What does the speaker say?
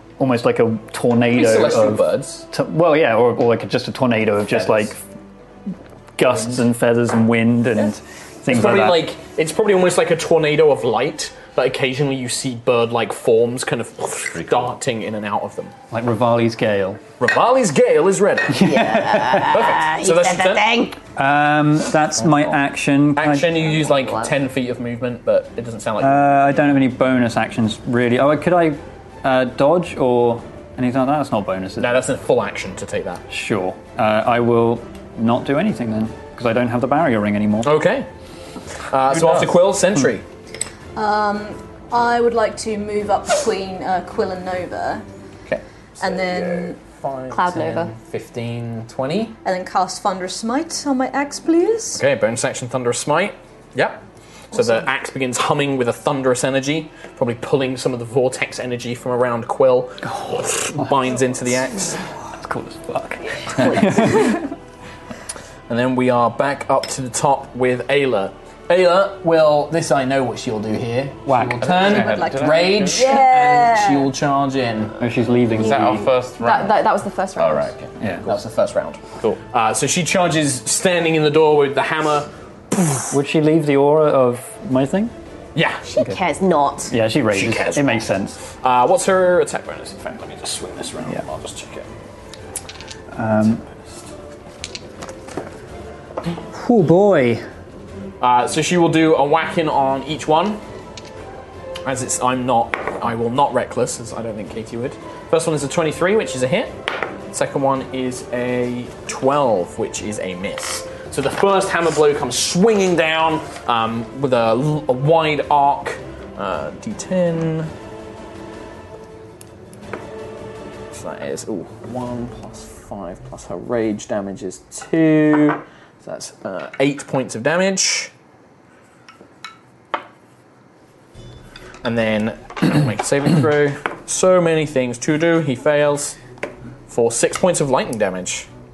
almost like a These tornado celestial of birds. to- well, yeah, or, or like just a tornado of just Feathers. like gusts and feathers and wind and It's things like probably that. like, it's probably almost like a tornado of light, but occasionally you see bird like forms kind of darting in and out of them. like Rivali's gale. Ravali's Gale is ready. Perfect. So that's your turn. Um, that's my action. Can I- Oh. Action, you use like 10 feet of movement, but it doesn't sound like Uh, I don't have any bonus actions really. Oh, could I uh, dodge or anything like that? That's not bonus. is it? No, that's a full action to take that. Sure. Uh, I will not do anything then, because I don't have the barrier ring anymore. Okay. Uh, so after does? Hmm. Quill, Sentry. I would like to move up between uh, Quill and Nova, Okay. and then Five, Cloud Nova. 15, 20. and then cast Thunderous Smite on my axe, please. Okay, bonus action Thunderous Smite. Yep. So the axe begins humming with a thunderous energy, probably pulling some of the vortex energy from around Quill, Oh. binds into the axe. That's cool as fuck. And then we are back up to the top with Ayla. Ayla will, this I know what she'll do here. Whack. She will turn, like to- rage, and she will charge in. No, Oh, she's leaving. Is that our first That, round? that, that was the first round. All right. Okay. yeah. That's the first round. Cool. Uh, so she charges standing in the door with the hammer. Would she leave the aura of my thing? Yeah. She cares not. Yeah, she rages. cares it makes sense. Uh, what's her attack bonus? In fact, let me just swing this round. Yeah. I'll just check it. Oh boy. Uh, so she will do a whacking on each one. As it's, I'm not, I will not reckless, as I don't think Katie would. First one is a 23, which is a hit. Second one is a 12, which is a miss. So the first hammer blow comes swinging down um, with a, l- a wide arc. Uh, D10. So that is ooh, 1 plus 5 plus her rage damage is 2. So that's uh, 8 points of damage. And then I'll make a saving throw. So many things to do. He fails for 6 points of lightning damage.